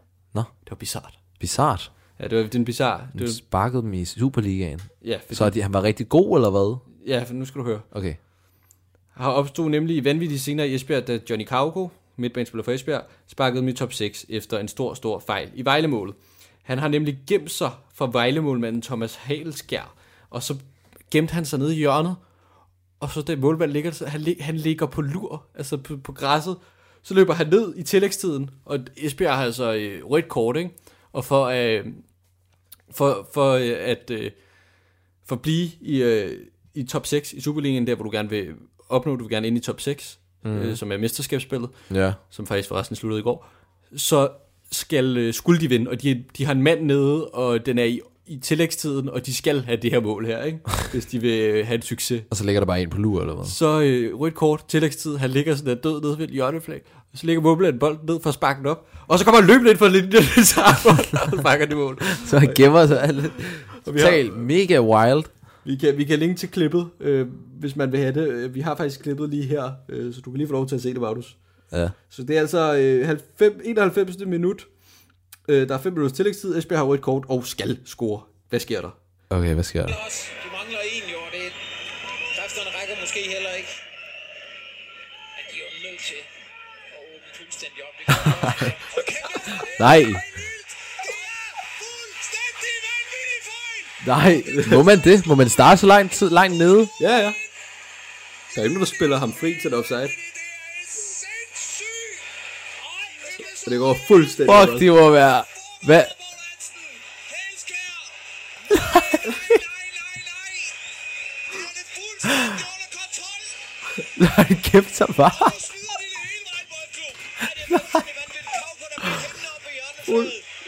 Nå. Det var bizart. Bizart. Ja, det var den bizarre. Det Du var, sparkede dem i Superligaen. ja, fordi, Så er de, han var rigtig god, eller hvad? ja, for nu skal du høre. Okay. Har opstod nemlig i vanvittige scener i Esbjerg, da Johnny Kauko, midtbanespiller for Esbjerg, sparkede dem i top 6 efter en stor, stor fejl i Vejlemålet. Han har nemlig gemt sig for Vejlemålmanden Thomas Halskjær, og så gemte han sig nede i hjørnet, og så da målmanden ligger, så han, lig- han ligger på lur, altså på, på græsset, så løber han ned i tillægstiden, og Esbjerg har altså øh, rødt kort, ikke? Og for, øh, for, for øh, at... Øh, forblive i, øh, i top 6 i Superligaen, der hvor du gerne vil opnå, du vil gerne ind i top 6, mm. øh, som er mesterskabsspillet, Ja. som faktisk forresten sluttede i går, så skal, øh, skulle de vinde, og de, de har en mand nede, og den er i, i tillægstiden, og de skal have det her mål her, ikke? hvis de vil øh, have en succes. Og så ligger der bare en på lur, eller hvad? Så øh, rødt kort, tillægstid, han ligger sådan der død nede ved et hjørneflag, og så ligger Mobile en bold ned for at sparke den op, og så kommer han løbende ind for lidt, så og sparker det mål. Så han gemmer sig alt. vi har- Total mega wild. Vi kan, vi kan linke til klippet, øh, hvis man vil have det. Øh, Vi har faktisk klippet lige her, øh, så du kan lige få lov til at se det, Magnus. Ja. Så det er altså øh, 90, 91. minut. Øh, der er 5 minutters tillægstid. Esbjerg har rødt kort og skal score. Hvad sker der? Okay, hvad sker der? Du mangler en jo, og det kræfterne rækker måske heller ikke. Men de er jo nødt til at åbne fuldstændig op. Det kan de også. Og kæmpe for det. Nej. Det er vildt. Det er fuldstændig vanvittigt for Nej, en. må man det? Må man starte så langt, tid, langt nede? Ja, ja. Der er ikke nogen, der spiller ham fri til det offside. Så det går fuldstændig Fuck, det må være... Hvad? Nej, han gemte sig bare. Og